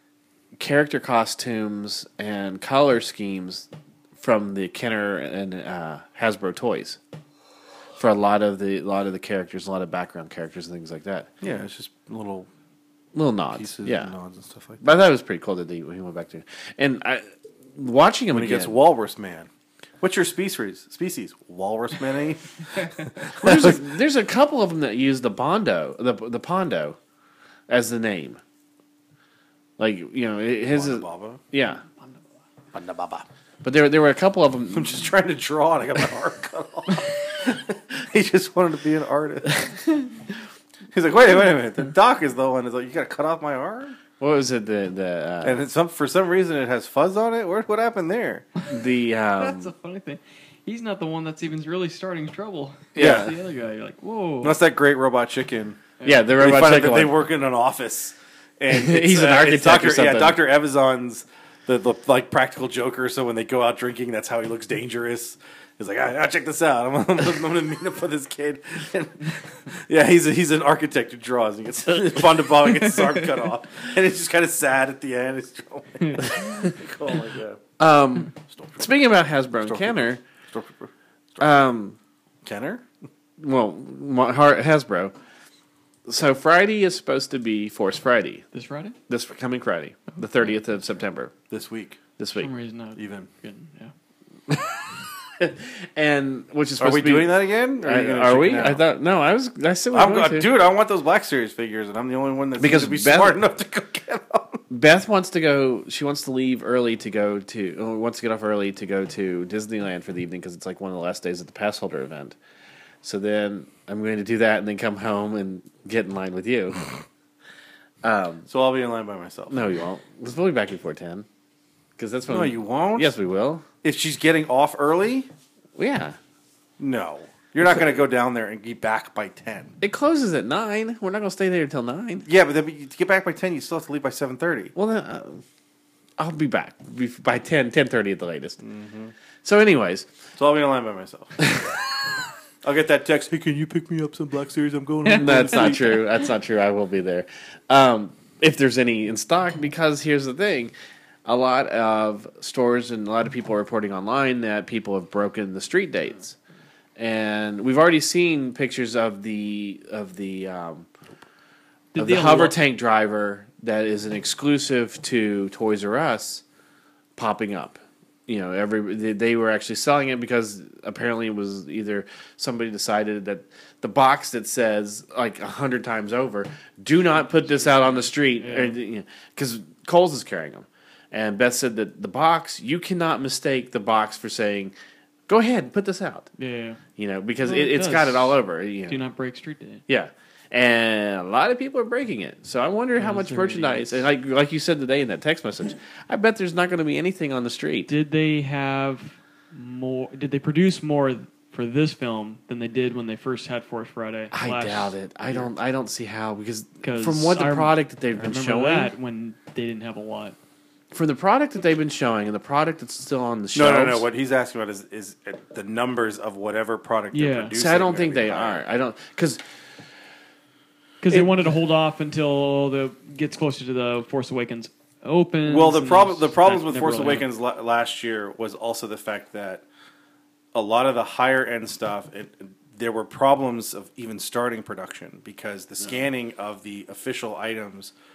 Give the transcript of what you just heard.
character costumes and color schemes from the Kenner and uh, Hasbro toys for a lot of the a lot of the characters, a lot of background characters and things like that. Yeah, it's just little Little nods, pieces yeah. and nods and stuff like that. But I thought it was pretty cool that he, he went back to, and I watching him When he again. gets Walrus Man. What's your species? Species? Walrus Man? eh? there's a, there's a couple of them that use the bondo the the pondo as the name like you know it- his is, Baba. yeah Baba. but there there were a couple of I'm them just trying to draw and I got my arm cut off. he just wanted to be an artist. He's like, wait, wait a minute. The doc is the one. that's like, you got to cut off my arm, What was it? The the uh, and it's some for some reason it has fuzz on it. Where, what happened there? the That's a um, funny thing. He's not the one that's even really starting trouble. Yeah. It's the other guy. You're like, whoa. That's that great robot chicken. yeah the They robot find out chicken that they one. work in an office, and He's it's, uh, an it's architect or Dr. Yeah, something. Doctor Evazon's the, the like practical joker. So when they go out drinking, that's how he looks dangerous. He's like, ah, ah, check this out. I'm, I'm, I'm going to meet up with this kid. And, yeah, he's a, he's an architect who draws. And gets Von de Bauer gets his arm cut off, and it's just kind of sad at the end. It's oh my god. Oh Um, speaking about Hasbro and Kenner, um, Kenner? well, Ma- Har- Hasbro. So Friday is supposed to be Force Friday, this Friday? this coming Friday, the thirtieth of September This week, this For week, some reason, I even. couldn't- yeah. and which is Are supposed we to be, doing that again? Or I- you gonna are check we? it I out? thought no. I was. I said we were I'm, going uh, to. dude, I want those Black Series figures, and I'm the only one that Because because be Beth- smart enough to go get them. Beth wants to go. She wants to leave early to go to. oh, Wants to get off early to go to Disneyland for the evening because it's like one of the last days of the pass holder event. So then I'm going to do that and then come home and get in line with you. So I'll be in line by myself. No, you won't. Let's we'll be back before ten because that's when. No, you won't. Yes, we will. If she's getting off early, Yeah, no, you're not going to go down there and be back by ten. it closes at nine. We're not going to stay there until nine. Yeah, but then you- to get back by ten, you still have to leave by seven thirty. Well, then uh, I'll be back bef- by 10, 10.30 at the latest. Mm-hmm. So, anyways, So I'll be in line by myself. I'll get that text. Hey, can you pick me up some Black Series? I'm going. home." That's not true. That's not true. I will be there. Um, if there's any in stock, because here's the thing a lot of stores and a lot of people are reporting online that people have broken the street dates. And we've already seen pictures of the of the um, Did of the they hover unlo- tank driver that is an exclusive to Toys R Us popping up. You know, every they, they were actually selling it because apparently it was either somebody decided that the box that says like a hundred times over, "Do not put this out on the street," because Coles is carrying them. And Beth said that the box you cannot mistake the box for saying, "Go ahead, put this out." Yeah, yeah. You know, because Well, it, it it's got does. it all over. You know. Do not break street day. Yeah. And a lot of people are breaking it. So I wonder how much there merchandise and like like you said today in that text message, I bet there's not going to be anything on the street. Did they have more? Did they produce more for this film than they did when they first had Force Friday? I last- doubt it. I don't I don't see how because 'Cause from what the I- product that I they've been remember showing that when they didn't have a lot. from the product that they've been showing and the product that's still on the No, shelves. no, no. What he's asking about is is uh, the numbers of whatever product Yeah. they're So I producing. so I don't are think gonna be they high. are. I don't cuz because they wanted to hold off until the gets closer to the Force Awakens opens. Well, the and problem the that's- problems that with never Force really Awakens la- last year was also the fact that a lot of the higher end stuff it, there were problems of even starting production because the scanning of the official items